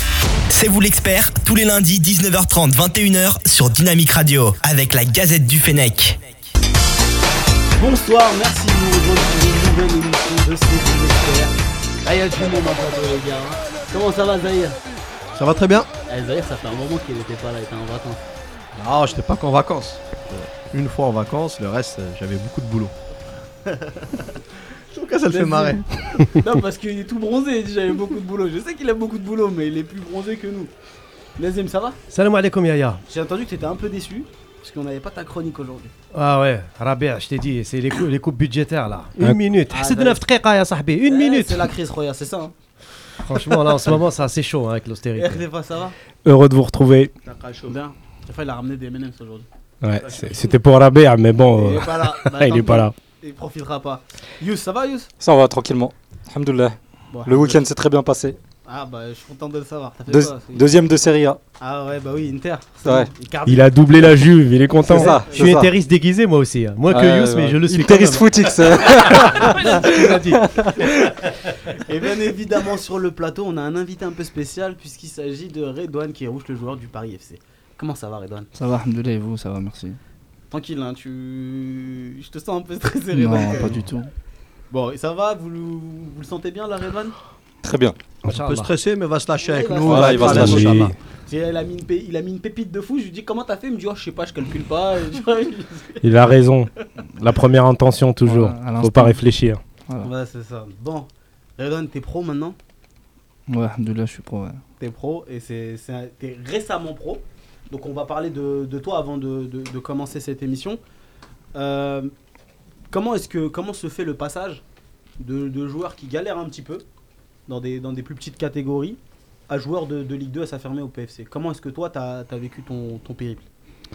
C'est vous l'expert, tous les lundis 19h30, 21h sur Dynamique Radio avec la Gazette du Fennec. Bonsoir, merci de nous rejoindre pour une nouvelle émission de C'est vous l'expert. Ah, il y a du monde en plateau, les gars. hein. Comment ça va, Zahir Ça va très bien Eh, Zahir, ça fait un moment qu'il n'était pas là, il était en vacances. Non, j'étais pas qu'en vacances. J'étais Euh, Une fois en vacances, le reste, euh, j'avais beaucoup de boulot. en tout cas, ça le fait marrer. non, parce qu'il est tout bronzé, il dit j'avais beaucoup de boulot. Je sais qu'il a beaucoup de boulot, mais il est plus bronzé que nous. Nazim, ça va Salam alaikum Yaya. J'ai entendu que t'étais un peu déçu, parce qu'on n'avait pas ta chronique aujourd'hui. Ah ouais, Rabia, je t'ai dit, c'est les, cou- les coupes budgétaires là. Une Ah. minute. Ah, Hassid bah. neuf tréqa, ya sahbi. Une Eh, minute. C'est la crise, Roya, c'est ça. Hein Franchement, là en ce moment, c'est assez chaud hein, avec l'austérité. RDFA, ça va Heureux de vous retrouver. Bien. Enfin, il a ramené des MM's aujourd'hui. Ouais, c'est- c'était pour Rabea, mais bon, Il euh, est pas là. Bah, il tant est pas pis, là. Il profitera pas. Yous, ça va, Yous Ça va tranquillement. Alhamdoulilah. Bon, Le week-end s'est très bien passé. Ah, bah, je suis content de le savoir. T'as fait Deux- quoi c'est- deuxième de Serie A. Ah ouais, bah oui, Inter. c'est Ouais. bon. Icardi. Il a doublé la Juve, il est content. C'est ça. Je suis interiste déguisé moi aussi. hein. Moins que Yous, mais je le suis. quand Interiste Footix. euh, même. Il a dit. Et bien évidemment, sur le plateau, on a un invité un peu spécial puisqu'il s'agit de Redouane qui est rouge, le joueur du Paris FC. Comment ça va, Redouane Ça va, Alhamdoulilah, et vous, ça va, merci. Tranquille, hein, tu. Je te sens un peu stressé, Redouane. Non, pas du tout. Bon, et ça va vous le... vous le sentez bien là, Redouane Très bien. On peut stresser, mais va se lâcher avec Ouais, nous. il va se va être à lâcher. Voilà, il va l'aise, se lâcher. Inch'Allah. Tu sais, il a, mis une pé- il a mis une pépite de fou, je lui dis comment t'as fait Il me dit, oh, je sais pas, je calcule pas. Et tu vois, il- Il a raison. La première intention, toujours. Voilà, à l'instant. Faut pas réfléchir. ouais, c'est ça. Bon, Redouane, t'es pro maintenant Ouais, Alhamdoulilah, je suis pro. ouais. T'es pro et c'est, c'est un- t'es récemment pro. Donc on va parler de, de toi avant de, de- de commencer cette émission. Euh, comment est-ce que comment se fait le passage de, de joueurs qui galèrent un petit peu dans des, dans des plus petites catégories à joueurs de, de Ligue 2 à s'affirmer au PFC Comment est-ce que toi t'as, t'as vécu ton, ton périple